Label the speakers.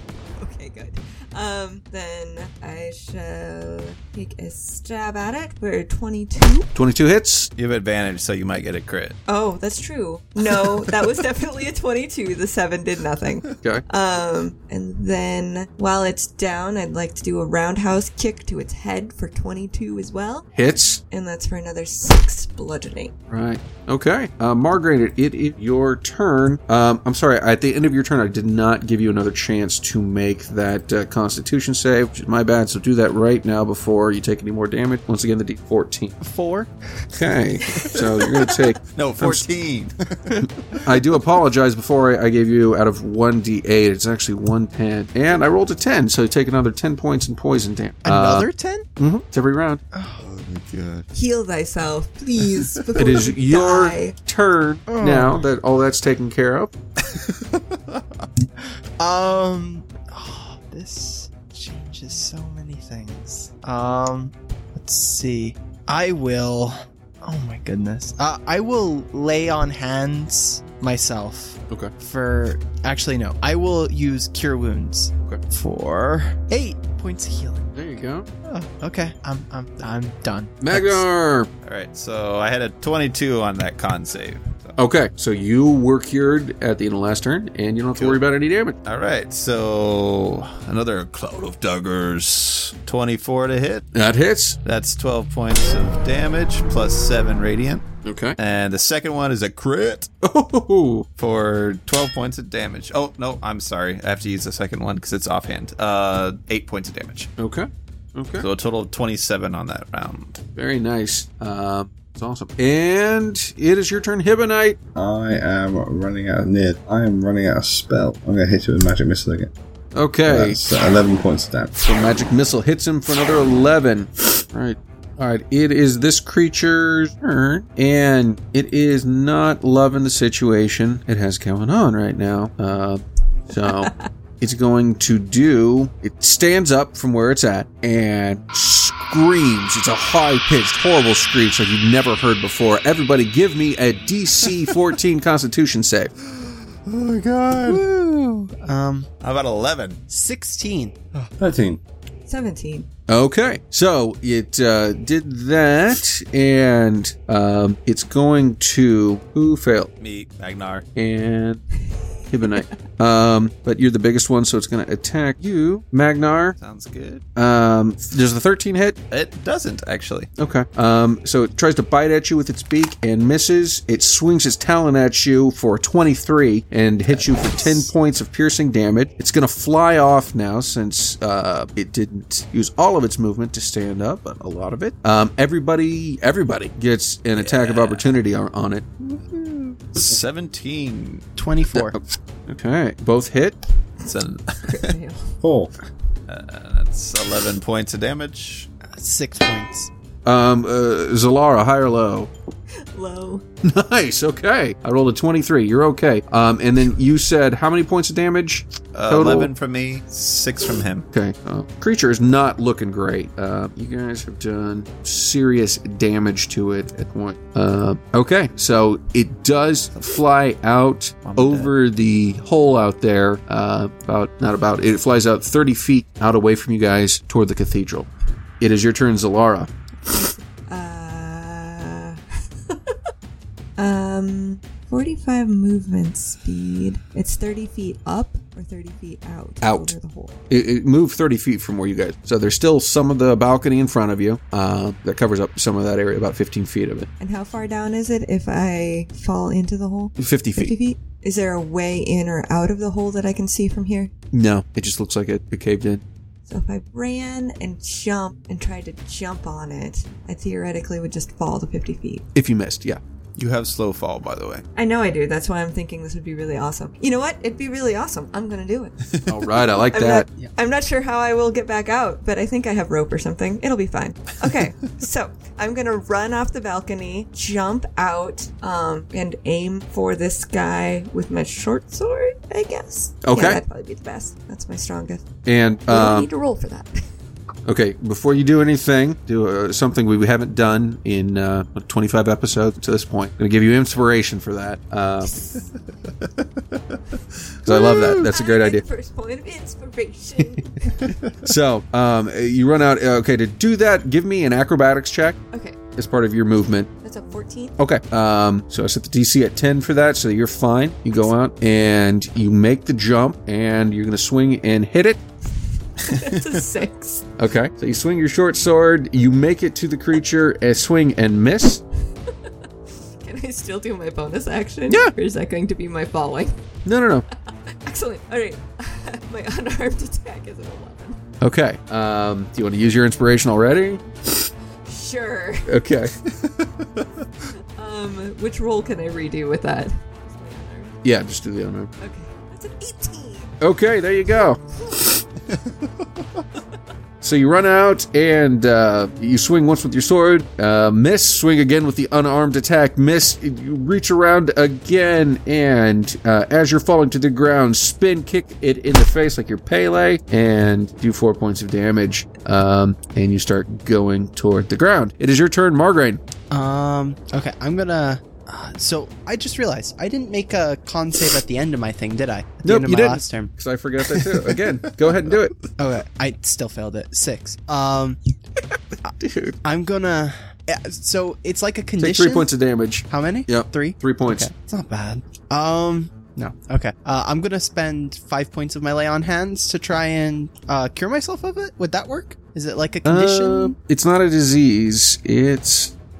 Speaker 1: okay, good. Um, then I shall take a stab at it. We're 22.
Speaker 2: 22 hits.
Speaker 3: You have advantage, so you might get a crit.
Speaker 1: Oh, that's true. No, that was definitely a 22. The 7 did nothing.
Speaker 2: Okay.
Speaker 1: Um, and then while it's down, I'd like to do a roundhouse kick to its head for 22 as well.
Speaker 2: Hits.
Speaker 1: And that's for another 6 bludgeoning.
Speaker 2: Right. Okay. Uh, Margaret, it is your turn. Um, I'm sorry. At the end of your turn, I did not give you another chance to make that uh, Constitution save, which is my bad. So do that right now before you take any more damage. Once again, the D14.
Speaker 4: Four.
Speaker 2: Okay. so you're going to take.
Speaker 3: No, 14.
Speaker 2: I do apologize before I, I gave you out of 1D8. It's actually 110. And I rolled a 10. So you take another 10 points in poison damage.
Speaker 4: Another ten?
Speaker 2: hmm It's every round.
Speaker 1: Heal thyself, please. before
Speaker 2: It is
Speaker 1: you
Speaker 2: your
Speaker 1: die.
Speaker 2: turn
Speaker 4: Oh.
Speaker 2: now that all that's taken care of.
Speaker 4: Um, oh, this changes so many things. Um, let's see. I will. Oh my goodness. Uh, I will lay on hands myself.
Speaker 2: Okay.
Speaker 4: For actually, no. I will use cure wounds.
Speaker 2: Okay.
Speaker 4: For eight points of healing.
Speaker 2: There you go.
Speaker 4: Oh, okay. I'm I'm I'm done.
Speaker 2: Magnar!
Speaker 3: All right, so I had a 22 on that con save. So-
Speaker 2: Okay, so you were cured at the end of last turn, and you don't have to worry about any damage.
Speaker 3: All right, so another cloud of daggers. 24 to hit.
Speaker 2: That hits.
Speaker 3: That's 12 points of damage plus 7 radiant.
Speaker 2: Okay.
Speaker 3: And the second one is a crit
Speaker 2: Oh,
Speaker 3: for 12 points of damage. Oh, no, I'm sorry. I have to use the second one because it's offhand. Uh, 8 points of damage.
Speaker 2: okay. Okay.
Speaker 3: So a total of 27 on that round.
Speaker 2: Very nice. Um, it's awesome. And it is your turn, Hibonite.
Speaker 5: I am running out of near. I am running out of spell. I'm going to hit it with magic missile again.
Speaker 2: Okay.
Speaker 5: That's uh, 11 points of damage.
Speaker 2: So magic missile hits him for another 11. All right. All right. It is this creature's turn, and it is not loving the situation it has going on right now. Uh, so it's going to do. It stands up from where it's at and screams. It's a high pitched, horrible screech like you've never heard before. Everybody, give me a DC 14 Constitution save.
Speaker 3: Oh my god.
Speaker 4: Woo. Um,
Speaker 3: How about 11?
Speaker 4: sixteen.
Speaker 5: 13.
Speaker 1: 17.
Speaker 2: Okay, so it uh, did that, and um, it's going to who failed
Speaker 3: Me, Magnar.
Speaker 2: and Hibonite. um, but you're the biggest one, so it's going to attack you, Magnar.
Speaker 3: Sounds good.
Speaker 2: Um, does the 13 hit?
Speaker 3: It doesn't, actually.
Speaker 2: Okay. Um, so it tries to bite at you with its beak and misses. It swings its talon at you for 23 and hits you for 10 points of piercing damage. It's going to fly off now since uh, it didn't use all of its movement to stand up, but a lot of it. Um, everybody, everybody gets an attack of opportunity on, on it.
Speaker 3: 17.
Speaker 4: Twenty-four.
Speaker 2: Okay. Both hit.
Speaker 3: It's an-
Speaker 1: Ew.
Speaker 5: 4.
Speaker 3: that's 11 points of damage.
Speaker 4: Six points.
Speaker 2: Um, uh, Zalara, high or low?
Speaker 1: Low.
Speaker 2: Nice. Okay. I rolled a 23. You're okay. Um, and then you said how many points of damage?
Speaker 3: Uh,
Speaker 2: Total?
Speaker 3: 11 from me, 6 from him.
Speaker 2: Okay. Uh, creature is not looking great. Uh, you guys have done serious damage to it at point. Uh, okay, so it does fly out over the hole out there. Uh, about not about it flies out thirty feet out away from you guys toward the cathedral. It is your turn, Zalara.
Speaker 1: Uh, um, 45 movement speed. It's 30 feet up or 30 feet out.
Speaker 2: Out.
Speaker 1: Over the hole.
Speaker 2: It, it moved thirty feet from where you guys. So there's still some of the balcony in front of you uh, that covers up some of that area, about fifteen feet of it.
Speaker 1: And how far down is it if I fall into the hole?
Speaker 2: Fifty
Speaker 1: 50
Speaker 2: feet.
Speaker 1: feet? Is there a way in or out of the hole that I can see from here?
Speaker 2: No, it just looks like it, it caved in.
Speaker 1: So if I ran and jumped and tried to jump on it, I theoretically would just fall to 50 feet.
Speaker 2: If you missed, yeah.
Speaker 3: You have slow fall, by the way.
Speaker 1: I know I do. That's why I'm thinking this would be really awesome. You know what? It'd be really awesome. I'm gonna do it.
Speaker 2: All right, I like
Speaker 1: I'm
Speaker 2: that.
Speaker 1: not, I'm not sure how I will get back out, but I think I have rope or something. It'll be fine. Okay, so I'm gonna run off the balcony, jump out, um, and aim for this guy with my short sword. I guess. Yeah,
Speaker 2: Okay.
Speaker 1: that'd probably be the best. That's my strongest.
Speaker 2: And
Speaker 1: We don't
Speaker 2: um,
Speaker 1: need to roll for that.
Speaker 2: Okay, before you do anything, do uh, something we haven't done in uh, 25 episodes to this point. I'm going to give you inspiration for that. Because I love that. That's a great
Speaker 1: I
Speaker 2: idea.
Speaker 1: get First point of inspiration.
Speaker 2: So um, you run out. Okay, to do that, give me an acrobatics check
Speaker 1: okay,
Speaker 2: as part of your movement.
Speaker 1: that's a 14.
Speaker 2: Okay. Um, so I set the DC at 10 for that, so you're fine. You go out and you make the jump, and you're going to swing and hit it.
Speaker 1: That's a six.
Speaker 2: Okay. So you swing your short sword, you make it to the creature, and swing and miss.
Speaker 1: Can I still do my bonus action?
Speaker 2: Yeah.
Speaker 1: Or is that going to be my falling?
Speaker 2: No, no, no.
Speaker 1: Excellent. All right. my unarmed attack is an 11.
Speaker 2: Okay. Um, do you want to use your inspiration already?
Speaker 1: Sure.
Speaker 2: Okay.
Speaker 1: Um, which roll can I redo with that?
Speaker 2: yeah, just do the other one.
Speaker 1: Okay. That's an E 18.
Speaker 2: Okay, there you go. so you run out and uh, you swing once with your sword, uh, miss, swing again with the unarmed attack, miss, you reach around again, and uh, as you're falling to the ground, spin kick it in the face like your Pele and do four points of damage. Um, and you start going toward the ground. It is your turn, Margraine.
Speaker 4: Um. Okay, I'm gonna. Uh, so I just realized I didn't make a con save at the end of my thing, did I? At the
Speaker 2: Nope,
Speaker 4: end of
Speaker 2: you
Speaker 4: my
Speaker 2: didn't.
Speaker 4: last term.
Speaker 2: Because I forgot that too. Again, go ahead and do it.
Speaker 4: Okay, I still failed it. Six. Um,
Speaker 2: Dude.
Speaker 4: I'm gonna. yeah, So it's like a condition.
Speaker 2: Take three points of damage.
Speaker 4: How many?
Speaker 2: Yeah.
Speaker 4: Three.
Speaker 2: Three points.
Speaker 4: Okay, it's not bad. Um, no. Okay. Uh, I'm gonna spend five points of my lay on hands to try and uh, cure myself of it. Would that work? Is it like a
Speaker 2: Um,
Speaker 4: condition?
Speaker 2: it's not a disease. It's